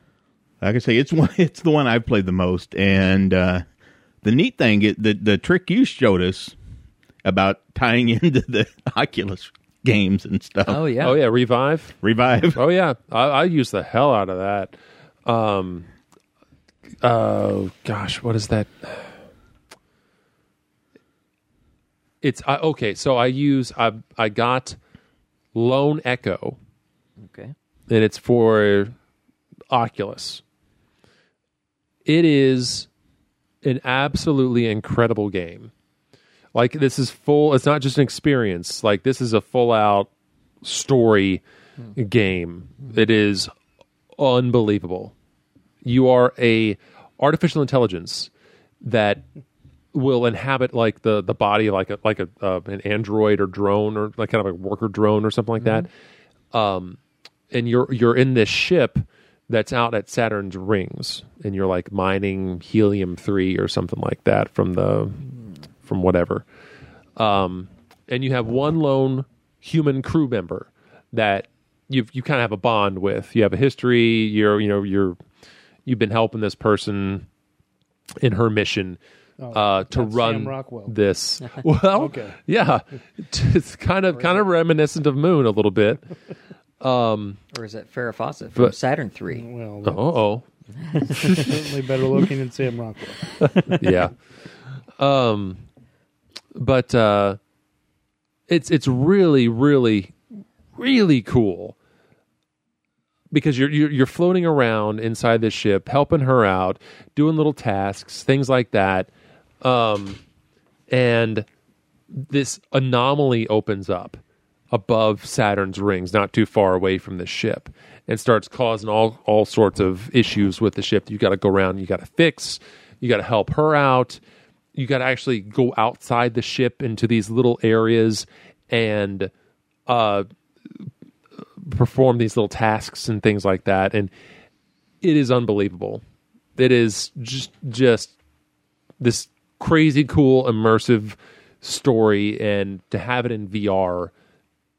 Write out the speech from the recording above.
Like I say, it's one it's the one I've played the most. And uh, the neat thing, it, the the trick you showed us about tying into the Oculus games and stuff. Oh yeah. Oh yeah, revive. Revive. Oh yeah, I, I use the hell out of that. Um, oh gosh, what is that? It's I, okay. So I use I I got Lone Echo, Okay. and it's for Oculus. It is an absolutely incredible game. Like this is full. It's not just an experience. Like this is a full out story game. It is unbelievable. You are a artificial intelligence that will inhabit like the the body of like a like a uh, an android or drone or like kind of a worker drone or something like that and you're you're in this ship that's out at Saturn's rings, and you're like mining helium three or something like that from the from whatever. Um, and you have one lone human crew member that you you kind of have a bond with. You have a history. You're you know you're you've been helping this person in her mission uh, to not Oh, Sam run Rockwell. this. Well, Okay. yeah, it's kind of kind of reminiscent of Moon a little bit. Or is it Farrah Fawcett from But- Saturn Three? Well, Uh oh. that's certainly better looking than Sam Rockwell. yeah. Um, but uh, it's it's really really really cool because you're, you're you're floating around inside this ship, helping her out, doing little tasks, things like that, um, and this anomaly opens up above Saturn's rings, not too far away from the ship, and starts causing all all sorts of issues with the ship. You got to go around, you got to fix, you got to help her out, you got to actually go outside the ship into these little areas and uh, perform these little tasks and things like that. And it is unbelievable. It is just just this crazy cool immersive story and to have it in VR